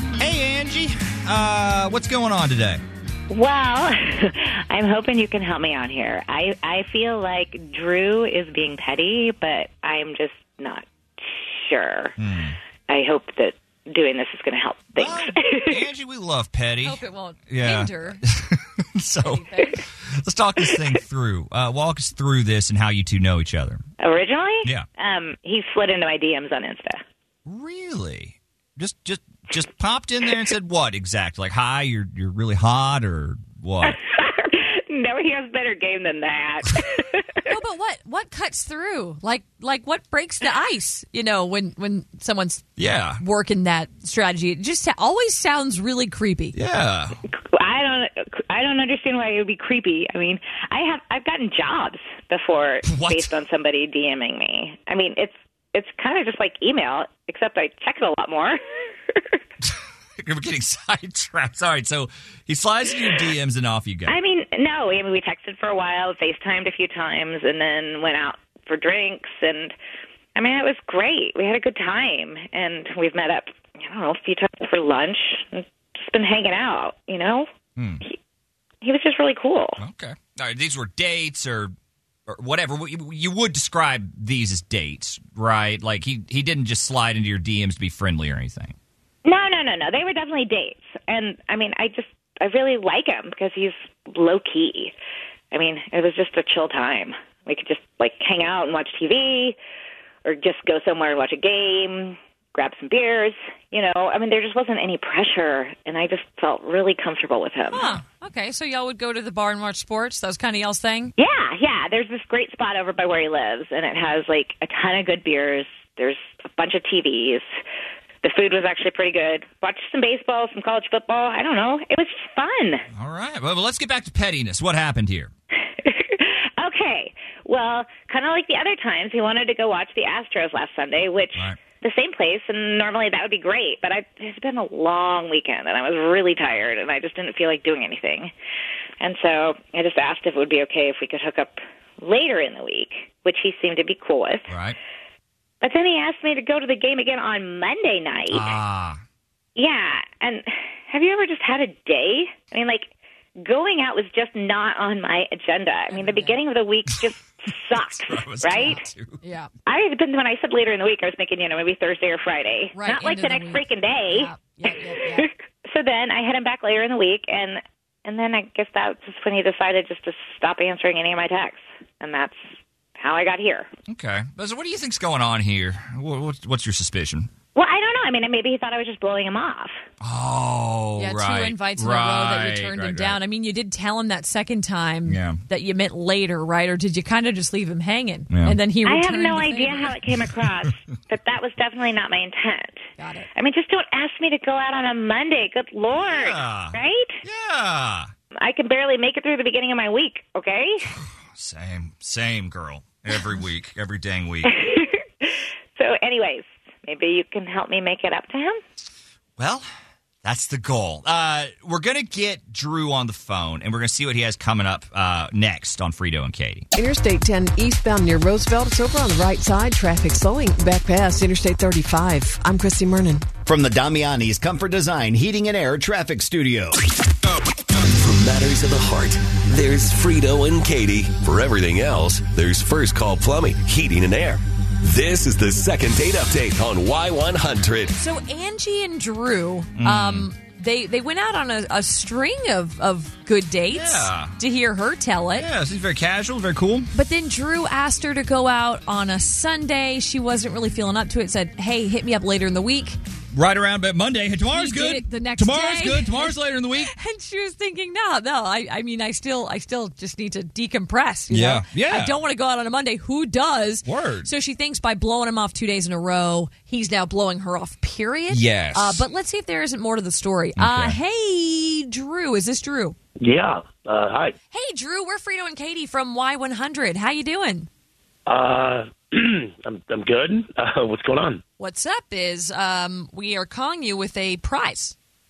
Hey, Angie. Uh, what's going on today? Well, I'm hoping you can help me out here. I, I feel like Drew is being petty, but I'm just not sure. Hmm. I hope that doing this is going to help things. Angie, we love Petty. Hope it won't Yeah. hinder. So let's talk this thing through. Uh, walk us through this and how you two know each other. Originally, Yeah. um, he slid into my DMs on Insta. Really? Just just just popped in there and said what exactly? Like hi, you're you're really hot or what? no, he has better game than that. No, but what what cuts through? Like like what breaks the ice? You know, when when someone's Yeah. working that strategy, it just always sounds really creepy. Yeah. I don't. I don't understand why it would be creepy. I mean, I have. I've gotten jobs before What? based on somebody DMing me. I mean, it's it's kind of just like email, except I check it a lot more. We're getting sidetracked. All right, so he slides into your DMs and off you go. I mean, no. I mean, we texted for a while, FaceTimed a few times, and then went out for drinks. And I mean, it was great. We had a good time, and we've met up. I don't know a few times for lunch. And just been hanging out. You know, he, he was just really cool. Okay. All right, these were dates or or whatever. You you would describe these as dates, right? Like he he didn't just slide into your DMs to be friendly or anything. No, no, no, no. They were definitely dates. And I mean, I just I really like him because he's low key. I mean, it was just a chill time. We could just like hang out and watch TV or just go somewhere and watch a game, grab some beers, you know. I mean, there just wasn't any pressure and I just felt really comfortable with him. Huh. Okay, so y'all would go to the bar and watch sports. That was kind of y'all's thing. Yeah, yeah. There's this great spot over by where he lives, and it has like a ton of good beers. There's a bunch of TVs. The food was actually pretty good. Watched some baseball, some college football. I don't know. It was just fun. All right. Well, let's get back to pettiness. What happened here? okay. Well, kind of like the other times, he wanted to go watch the Astros last Sunday, which Right. the same place, and normally that would be great. But I, it's been a long weekend, and I was really tired, and I just didn't feel like doing anything. And so I just asked if it would be okay if we could hook up later in the week, which he seemed to be cool with. All right. But then he asked me to go to the game again on Monday night. Ah. Yeah, and have you ever just had a day? I mean, like going out was just not on my agenda. I mean, the Mm-hmm. beginning of the week just sucks, where I was right? going to. Yeah. I had been when I said later in the week, I was thinking, you know, maybe Thursday or Friday, Right, not like end the of the next week. freaking day. Yeah. Yeah. Yeah. yeah. so then I hit him back later in the week, and and then I guess that was when he decided just to stop answering any of my texts, and that's how I got here. Okay. But So what do you think's going on here? Wha- what's- What's your suspicion? Well, I don't know. I mean, maybe he thought I was just blowing him off. Oh, Yeah, right. two invites in a row that right, you turned right, him right. down. I mean, you did tell him that second time Yeah. that you meant later, right? Or did you kind of just leave him hanging? Yeah. And then he I have returned no the idea favor. how it came across, but that was definitely not my intent. Got it. I mean, just don't ask me to go out on a Monday. Good Lord. Yeah. Right? Yeah. I can barely make it through the beginning of my week, okay? Same, same girl. Every week, every dang week. So, anyways, maybe you can help me make it up to him? Well, that's the goal. Uh, we're going to get Drew on the phone and we're going to see what he has coming up uh, next on Frito and Katie. Interstate 10 eastbound near Roosevelt. It's over on the right side. Traffic slowing back past Interstate 35. I'm Christy Mernon. From the Damiani's Comfort Design Heating and Air Traffic Studio. For matters of the heart, there's Frito and Katie. For everything else, there's First Call Plumbing, Heating and Air. This is the second date update on Y100. So Angie and Drew, Mm. um, they they went out on a, a string of, of good dates Yeah. to hear her tell it. Yeah, she's very casual, very cool. But then Drew asked her to go out on a Sunday. She wasn't really feeling up to it. Said, "Hey, hit me up later in the week." Right around but Monday. Hey, Tomorrow's He did good. it the next Tomorrow's day. good. Tomorrow's later in the week. And she was thinking, "No, no. I, I mean, I still, I still just need to decompress. you Yeah. know? Yeah. I don't want to go out on a Monday. Who does? Word. So she thinks by blowing him off two days in a row, he's now blowing her off. Period. Yes. Uh, but let's see if there isn't more to the story. Uh, hey, Drew, is this Drew? Yeah. Uh, hi. Hey, Drew, we're Frito and Katie from Y100. How you doing? Uh, I'm I'm good. Uh, what's going on? What's up? Is um, we are calling you with a prize.